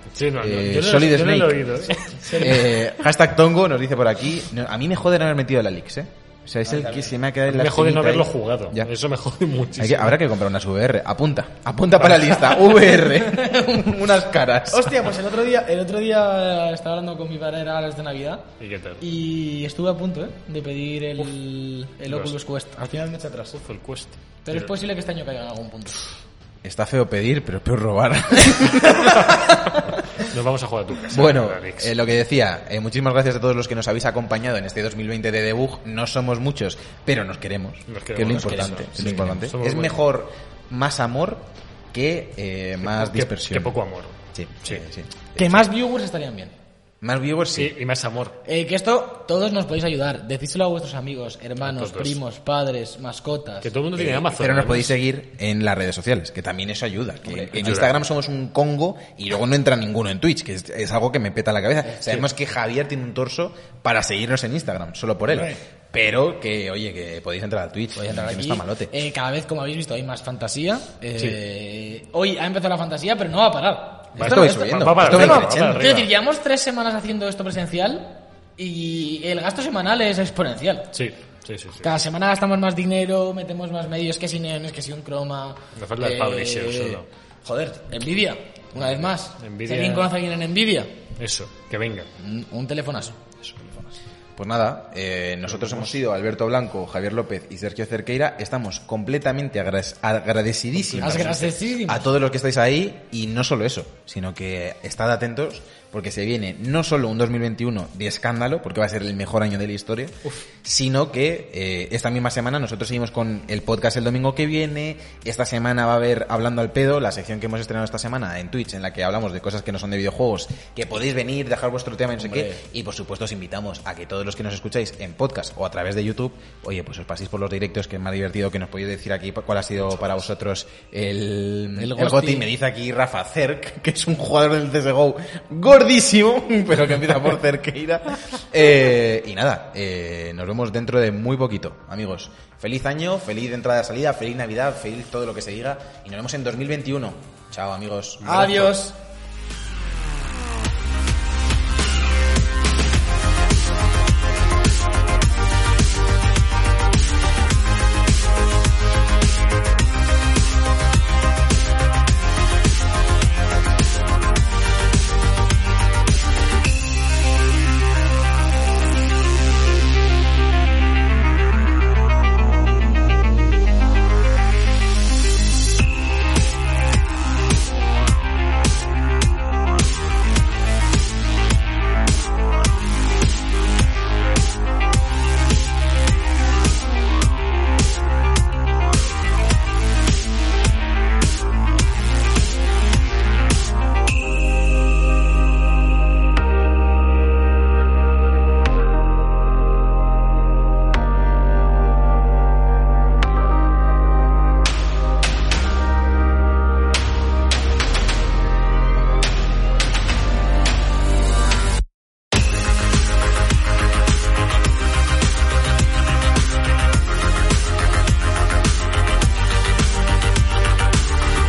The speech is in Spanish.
Sí, no, no, Eh, yo no, Solid yo no lo he Snake. oído. ¿eh? Eh, hashtag Tongo nos dice por aquí. no, a mí me jode no haber metido el Alix, ¿eh? O sea, es el que se me ha quedado en Ah, la Me jode no espinita haberlo ahí. jugado. Ya. Eso me jode Hay que- muchísimo. habrá que comprar unas VR. Apunta, apunta para la lista. VR. unas caras. Hostia, pues el otro día, el otro día eh, estaba hablando con mi padre, era las de Navidad, ¿Y qué tal? y estuve a punto, ¿eh? De pedir el, el Dios. Oculus Quest. Al final me eché atrás. Fue el Eh, cueste. Pero es posible que este año caiga en algún punto. Está feo pedir, pero es peor robar. Nos vamos a jugar a tu casa. bueno, Alex. eh, lo que decía, eh, muchísimas gracias a todos los que nos habéis acompañado en este 2020 de debug. No somos muchos, pero nos queremos. Nos queremos, que es lo nos queremos, importante. es sí, lo importante. somos Es buenos. mejor más amor que eh, más Que- dispersión. Que Ah, poco amor. Sí, sí, Sí. sí. Que más viewers estarían bien. Más viewers, sí. Sí, y más amor. Eh, que esto todos nos podéis ayudar. Decídselo a vuestros amigos, hermanos, A todos. primos, padres, mascotas. Que todo el mundo tiene Eh, Amazon. Pero nos además. podéis seguir en las redes sociales, que también eso ayuda. Que en ayuda. Instagram somos un Congo y luego no entra ninguno en Twitch, que es, es algo que me peta la cabeza. Sabemos que Javier tiene un torso para seguirnos en Instagram, solo por él. Pero que, oye, que podéis entrar a Twitch. Voy a entrar que no aquí. está malote. Eh, cada vez, como habéis visto, hay más fantasía. Eh, Hoy ha empezado la fantasía, pero no va a parar. Esto- Va, esto va esto- subiendo. va para Esto va arriba, va creciendo. para Quiero ¿eh? arriba. decir, llevamos tres semanas haciendo esto presencial y el gasto semanal es exponencial. Sí, sí, sí. sí. Cada semana gastamos más dinero, metemos más medios, que si neones, que si un croma. eh, Nos falta el publisher solo. Joder, Nvidia, una vez más. Nvidia. Si alguien conoce a alguien en Nvidia, Eso, que venga. un, un telefonazo. Pues nada, eh, nosotros hemos sido Alberto Blanco, Javier López y Sergio Cerqueira. Estamos completamente agra- agradecidísimos Agradecidísimos. a todos los que estáis ahí. Y no solo eso, sino que estad atentos porque se viene no solo un 2021 de escándalo, porque va a ser el mejor año de la historia, sino que eh, esta misma semana nosotros seguimos con el podcast el domingo que viene. Esta semana va a haber Hablando al Pedo, la sección que hemos estrenado esta semana en Twitch, en la que hablamos de cosas que no son de videojuegos, que podéis venir, dejar vuestro tema, y no sé qué. Y por supuesto os invitamos a que todos los que nos escucháis en podcast o a través de YouTube, oye, pues os paséis por los directos, que es más divertido, que nos podéis decir aquí cuál ha sido para vosotros el, El el Gosti. Goti. Me dice aquí Rafa Cerc, que es un jugador del CSGO gordísimo, pero que empieza por Cerqueira. Eh, y nada, eh, nos vemos dentro de muy poquito, amigos. Feliz año, feliz entrada-salida, feliz Navidad, feliz todo lo que se diga. Y nos vemos en 2021. Chao, amigos. Un abrazo. Adiós.